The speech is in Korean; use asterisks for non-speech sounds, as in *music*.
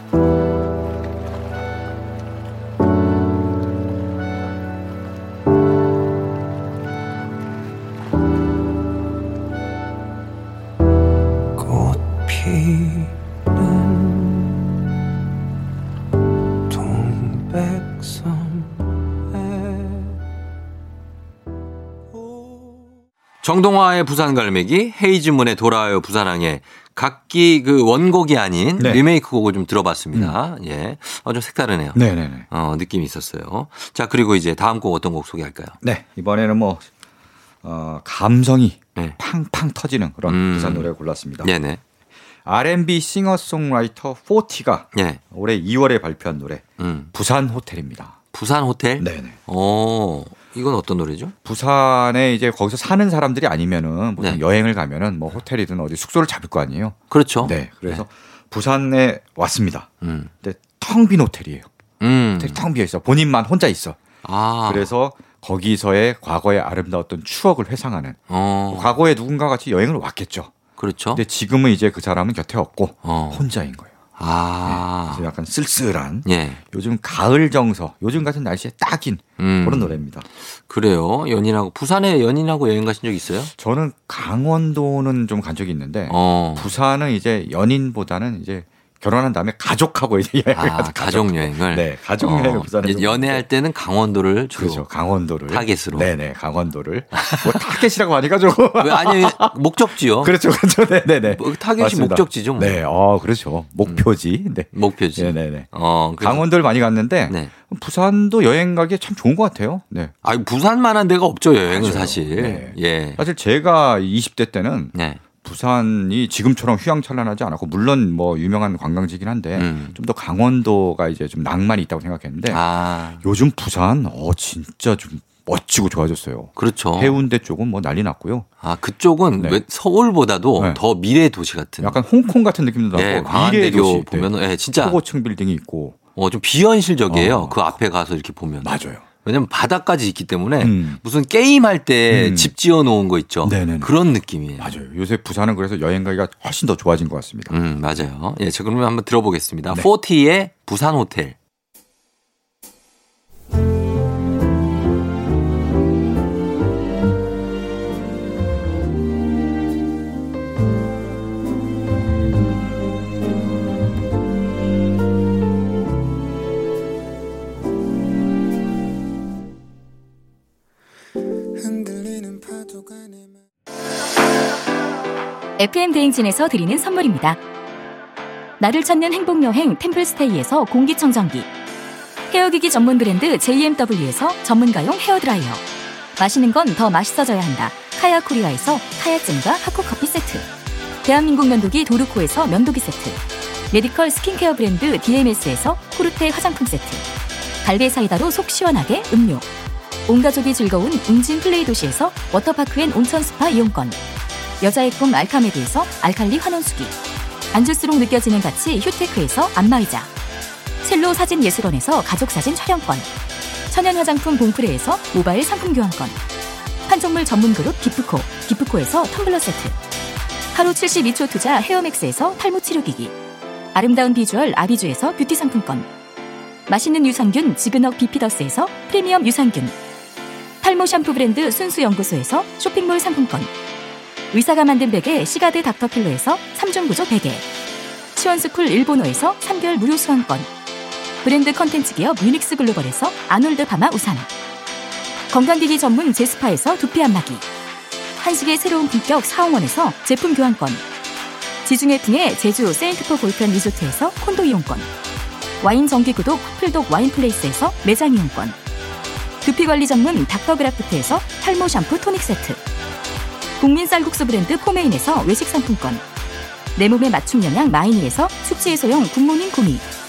피는 동백섬에 정동화의 부산 갈매기, 헤이즈문의 돌아와요 부산항에 각기 그 원곡이 아닌 네. 음. 리메이크 곡을 좀 들어봤습니다. 예. 어, 좀 색다르네요. 네네네. 어, 느낌이 있었어요. 자, 그리고 이제 다음 곡 어떤 곡 소개할까요? 네 이번에는 뭐 어, 감성이 팡팡 터지는 그런 부산 노래 골랐습니다. 네네. R&B 싱어송라이터 40가 예. 올해 2월에 발표한 노래 부산 호텔입니다. 음. 부산 호텔? 네네. 어, 이건 어떤 노래죠? 부산에 이제 거기서 사는 사람들이 아니면은 보통 여행을 가면은 뭐 호텔이든 어디 숙소를 잡을 거 아니에요. 그렇죠. 네. 그래서 부산에 왔습니다. 음. 근데 텅 빈 호텔이에요. 호텔이 텅 비어 있어. 본인만 혼자 있어. 아. 그래서 거기서의 과거의 아름다웠던 추억을 회상하는 과거에 누군가 같이 여행을 왔겠죠. 어, 그렇죠. 근데 지금은 이제 그 사람은 곁에 없고 혼자인 거예요. 어. 아. 그래서 약간 쓸쓸한 예. 요즘 가을 정서, 요즘 같은 날씨에 딱인 음. 그런 노래입니다. 그래요. 연인하고 부산에 연인하고 여행 가신 적 있어요? 저는 강원도는 좀 간 적이 있는데 어. 부산은 이제 연인보다는 이제 결혼한 다음에 가족하고 이제 여행을 아, 가죠. 가족 여행을. 어. 네, 가족 여행을 부산에 좀 연애할 때는 강원도를 주로 그렇죠. 강원도를 타겟으로. *laughs* 네네, 강원도를. 뭐 타겟이라고 안 해가지고. 왜, 아니 목적지요. *laughs* 그렇죠, 그렇죠. 네네네. 어? 뭐 타겟이 목적지죠, 뭐. 네, 어, 그렇죠. 목표지. 네. 목표지. 네네네. 어, 그래서- 네. 강원도를 많이 갔는데 부산도 여행 가기 참 좋은 것 같아요. 네. 아, 부산만한 데가 없죠 여행은 사실. 예. 네. 사실 제가 20대 때는 부산이 지금처럼 휘황찬란하지 않았고 물론 뭐 유명한 관광지긴 한데 음. 좀 더 강원도가 이제 좀 낭만이 있다고 생각했는데 아. 요즘 부산 어 진짜 좀 멋지고 좋아졌어요. 그렇죠. 해운대 쪽은 뭐 난리 났고요. 아 그쪽은 네. 왜 서울보다도 더 미래 도시 같은. 약간 홍콩 같은 느낌도 예, 나고 미래 도시 네. 광안대교 보면은 예, 진짜 고층 빌딩이 있고 어, 좀 비현실적이에요. 그 앞에 가서 이렇게 보면. 어. 맞아요. 음. 왜냐면 바다까지 있기 때문에 무슨 게임할 때 집 지어 놓은 거 있죠. 그런 느낌이에요. 맞아요. 요새 부산은 그래서 여행 가기가 훨씬 더 좋아진 것 같습니다. 네. 음, 맞아요. 예, 자, 그러면 한번 들어보겠습니다. 네. 포티의 부산 호텔. FM 대행진에서 드리는 선물입니다. 나를 찾는 행복 여행 템플스테이에서 공기청정기, 헤어기기 전문 브랜드 JMW에서 전문가용 헤어 드라이어, 맛있는 건 더 맛있어져야 한다. 카야코리아에서 카야잼과 하코커피 세트, 대한민국 면도기 도르코에서 면도기 세트, 메디컬 스킨케어 브랜드 DMS에서 코르테 화장품 세트, 갈베 사이다로 속 시원하게 음료, 온 가족이 즐거운 웅진 플레이 도시에서 워터파크 앤 온천 스파 이용권. 여자의 꿈 알카메디에서 알칼리 환원수기. 앉을수록 느껴지는 가치 휴테크에서 안마의자. 첼로 사진 예술원에서 가족사진 촬영권. 천연 화장품 봉프레에서 모바일 상품 교환권. 판촉물 전문 그룹 기프코. 기프코에서 텀블러 세트. 하루 72초 투자 헤어맥스에서 탈모 치료기기. 아름다운 비주얼 아비주에서 뷰티 상품권. 맛있는 유산균 지그넉 비피더스에서 프리미엄 유산균. 탈모 샴푸 브랜드 순수연구소에서 쇼핑몰 상품권. 의사가 만든 베개 시가드 닥터필로에서 3중 구조 베개 시원스쿨 일본어에서 3개월 무료 수강권 브랜드 컨텐츠 기업 유닉스 글로벌에서 아놀드 파마 우산 건강기기 전문 제스파에서 두피 안마기 한식의 새로운 품격 사홍원에서 제품 교환권 지중해 풍의 제주 세인트포 골프앤 리조트에서 콘도 이용권 와인 정기구독 풀독 와인플레이스에서 매장 이용권 두피관리 전문 닥터그라프트에서 탈모 샴푸 토닉 세트 국민 쌀국수 브랜드 포메인에서 외식 상품권 내 몸에 맞춤 영양 마이니에서 숙취 해소용 굿모닝 구미